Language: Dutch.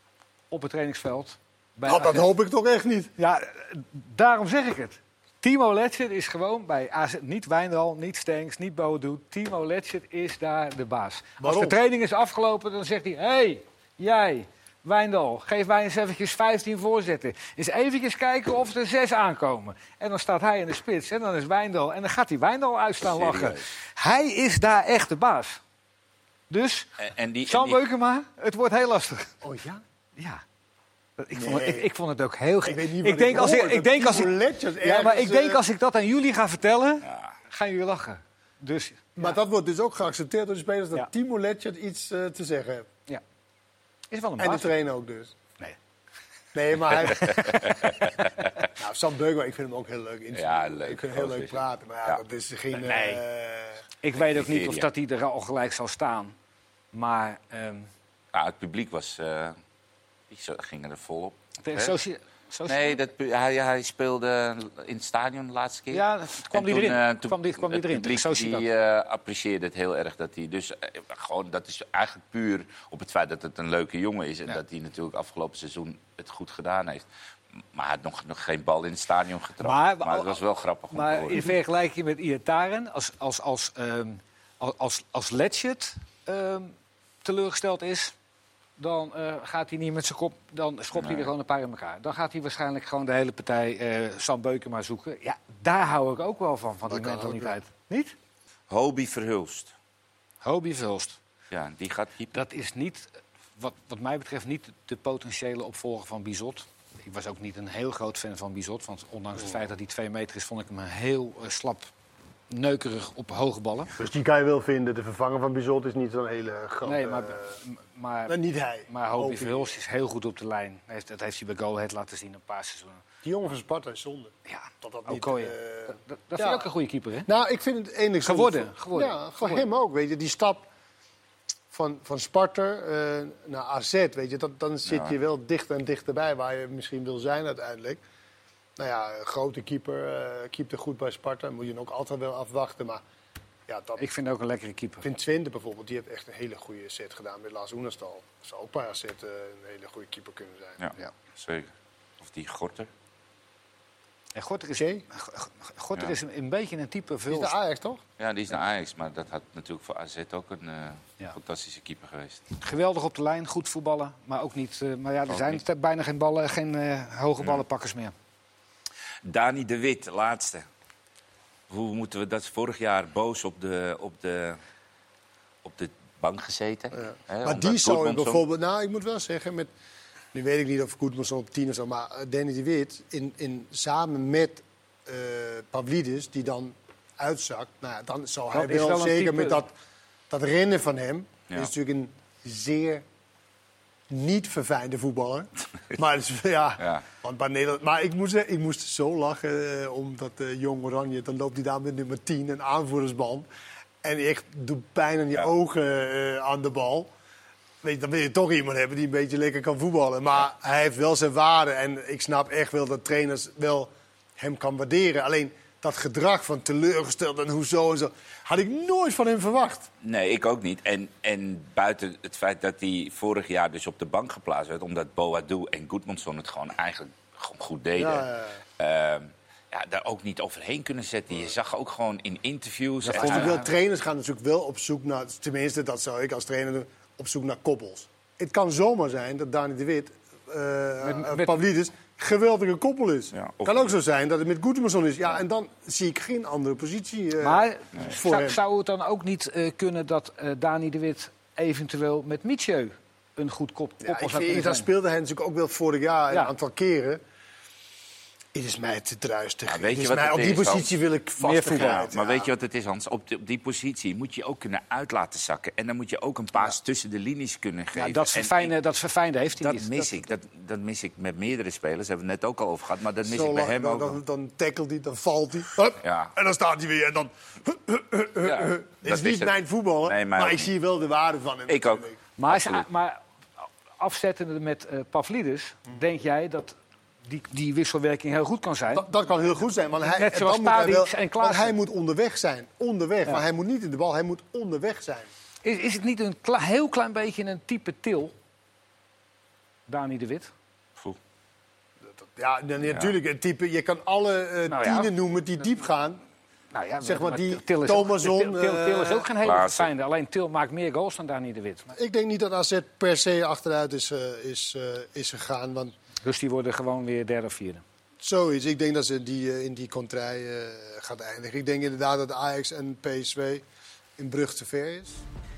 op het trainingsveld. Bij Nou, dat AZ. hoop ik toch echt niet. Ja, eh, daarom zeg ik het. Timo Letchert is gewoon bij AZ, niet Wijndal, niet Stenks, niet Bodo. Timo Letchert is daar de baas. Waarom? Als de training is afgelopen, dan zegt hij... Hé, hey, jij, Wijndal, geef mij eens eventjes 15 voorzetten. Eens eventjes kijken of er zes aankomen. En dan staat hij in de spits en dan is Wijndal... en dan gaat hij Wijndal uitstaan Serieus? lachen. Hij is daar echt de baas. Dus, en, en die, Sam en die- Beukema, het wordt heel lastig. Oh ja? Ja. Ik vond, het, ik, ik vond het ook heel gek. Ik weet niet Ik, wat denk ik als ik, hoor, ik dat denk als Timo ik, Letchert ja, maar ergens, ik denk eh, als ik dat aan jullie ga vertellen, gaan jullie lachen. Dus Maar dat wordt dus ook geaccepteerd door de spelers... dat Ja. Timo Letchert iets eh, te zeggen heeft. ja, is wel een En de baas. trainer ook dus. Nee. Nee, maar hij... nou, Sam Beukema, ik vind hem ook heel leuk. in zijn- Ja, leuk. Ik vind hem heel Gozer leuk is hij. praten. Maar ja, Ja. dat is geen... Nee. eh, Ik weet ook niet of Nigeria. dat hij er al gelijk zal staan. Maar ehm Nou, het publiek was... eh, die zo- gingen er volop. de Hè? socia- socia- Nee, dat, pu- hij, hij speelde in het stadion de laatste keer. Ja, het kwam En die toen, erin. eh, Het kwam die- kwam die het erin. publiek, Zo zie je die, eh, apprecieerde het heel erg. Dat hij dus, eh, gewoon, dat is eigenlijk puur op het feit dat het een leuke jongen is. En dat hij natuurlijk afgelopen seizoen het goed gedaan heeft. Maar hij had nog, nog geen bal in het stadion getrapt. Maar- Maar, het was wel grappig om te Maar horen. in vergelijking met Iataren, als, als, als, ehm, als, als, als Letchert ehm, teleurgesteld is, dan eh, gaat hij niet met zijn kop, dan schopt hij er gewoon een paar in elkaar. Dan gaat hij waarschijnlijk gewoon de hele partij eh Sam Beukema zoeken. Ja, daar hou ik ook wel van, van die Dat kan mentaliteit. Niet? Hobie Verhulst. Hobie Vulst, Ja, die gaat keeper. dat is niet, eh, wat, wat mij betreft, niet de potentiële opvolger van Bizot. Ik was ook niet een heel groot fan van Bizot, want ondanks Oh. het feit dat hij twee meter is, vond ik hem heel eh, slap, neukerig op hoge ballen. Dus die kan je wel vinden. De vervanger van Bizot is niet zo'n hele grote... Nee, maar, eh, m- maar, nou, niet hij. maar Hobie Hopie. Verhulst is heel goed op de lijn. Hij heeft- Dat heeft hij bij Go Ahead laten zien een paar seizoenen. Die jongen van Sparta is zonde. Ja, Dat dat niet, Okoye. eh, dat dat- dat ja. vind ik ook een goede keeper, hè? Nou, ik vind het enigszins... Geworden, voor- geworden, Ja, voor geworden. hem ook, weet je. Die stap van, van Sparta eh, naar AZ, weet je. Dat, dan zit je wel dichter en dichterbij waar je misschien wil zijn uiteindelijk. Nou ja, een grote keeper. eh keepte goed bij Sparta. Moet je hem ook altijd wel afwachten. Maar ja, dat... Ik Ik vind hem ook een lekkere keeper. vind Twente bijvoorbeeld, die heeft echt een hele goede set gedaan met Lars Oenerstal. Zou ook bij AZ eh, een hele goede keeper kunnen zijn. Ja, zeker. Of die Gorter. En Gorter is, Jay? G- G- Gorter Ja. is een, een beetje een type Is Vul. de Ajax toch? Ja, die is naar Ajax, maar dat had natuurlijk voor AZ ook een eh, Ja. fantastische keeper geweest. Geweldig op de lijn, goed voetballen, maar ook niet. eh, maar ja, er Ook zijn niet. te- bijna geen, ballen, geen eh, hoge ballenpakkers meer. Dani de Wit, laatste. Hoe moeten we dat is vorig jaar boos op de, op de, op de bank gezeten? hè, maar omdat die zou je Goedmanson- bijvoorbeeld... Nou, ik moet wel zeggen, met, nu weet ik niet of Goedmanson op 10 of zo... maar eh, Danny de Wit, in, in, samen met eh Pavlidis, die dan uitzakt... Nou, ja, dan zou hij Dat is wel, wel een zeker type- met dat, dat rennen van hem... Ja. is natuurlijk een zeer niet verfijnde voetballer. maar, het is- ja, Ja. Want bij Nederland, maar ik moest, ik moest zo lachen eh, omdat eh, Jong Oranje... dan loopt hij daar met nummer 10, een aanvoerdersband... en die echt doet pijn aan je Ja. ogen eh, aan de bal... Weet je, dan wil je toch iemand hebben die een beetje lekker kan voetballen. Maar hij heeft wel zijn waarde. En ik snap echt wel dat trainers wel hem kan waarderen. Alleen dat gedrag van teleurgesteld en hoezo en zo... had ik nooit van hem verwacht. Nee, ik ook niet. En, en buiten het feit dat hij vorig jaar dus op de bank geplaatst werd... omdat Boadu en Goedmanson het gewoon eigenlijk gewoon goed deden. Ja, ja, ja. ja, daar ook niet overheen kunnen zetten. Je zag ook gewoon in interviews... en- Dus wel, trainers gaan natuurlijk wel op zoek naar... tenminste, dat zou ik als trainer doen, op zoek naar koppels. Het kan zomaar zijn dat Dani de Wit, eh Met- met- Pavlidis... geweldige koppel is. Ja, of- Het kan ook zo zijn dat het met Goedemason is. Ja, en dan zie ik geen andere positie eh, maar voor zou, hem. zou het dan ook niet eh, kunnen dat eh, Dani de Wit eventueel met Michieu een goed kop Ja, koppel ik zou vind, kunnen dat zijn? speelde hij natuurlijk ook wel vorig jaar Ja. een aantal keren. Het is mij te druistig. Ja, Ah, weet Het je is wat mij, het Dus op die is, positie wil ik vastigheid. Ja, Ja. maar weet je wat het is, Hans? Op, de- op die positie moet je ook kunnen uit laten zakken. En dan moet je ook een paas tussen de linies kunnen geven. Ja, dat, En verfijnen, dat verfijnen heeft hij Dat niet. mis ik. Dat, dat mis ik met meerdere spelers. Daar hebben we het net ook al over gehad. Maar dat mis Zo ik bij lang, hem dan, ook. Dan, dan tackelt hij, dan valt hij. Hup, Ja. En dan staat hij weer. En dan. Ja, Het dat is niet het. mijn voetballen. Nee, mij maar ook ik niet. zie wel de waarde van hem. Ik ook. natuurlijk. Maar, is- Absoluut. maar afzettende met eh, Pavlidis, denk jij dat die, die wisselwerking heel goed kan zijn? Dat, dat kan heel goed zijn. Want hij, Net en zoals dan moet hij Tadic wel, en Klaassen. want hij moet onderweg zijn. Onderweg. Maar hij moet niet in de bal, hij moet onderweg zijn. Is, is het niet een kle- heel klein beetje een type til, Dani de Wit? Foe. Ja, dan, natuurlijk. Een type, je kan alle eh Nou ja. tienen noemen die diep gaan. Nou ja, Zeg maar die eh, Til is Thomasson, Til, Til- Til is ook geen hele Klaassen. fijne. Alleen Til maakt meer goals dan Dani de Wit. Ik denk niet dat AZ per se achteruit is, eh, is, eh, is gegaan. Want Dus die worden gewoon weer derde of vierde. zoiets, ik denk dat ze die, eh, in die contrai eh, gaat eindigen. Ik denk inderdaad dat Ajax en PSV in brug te ver is.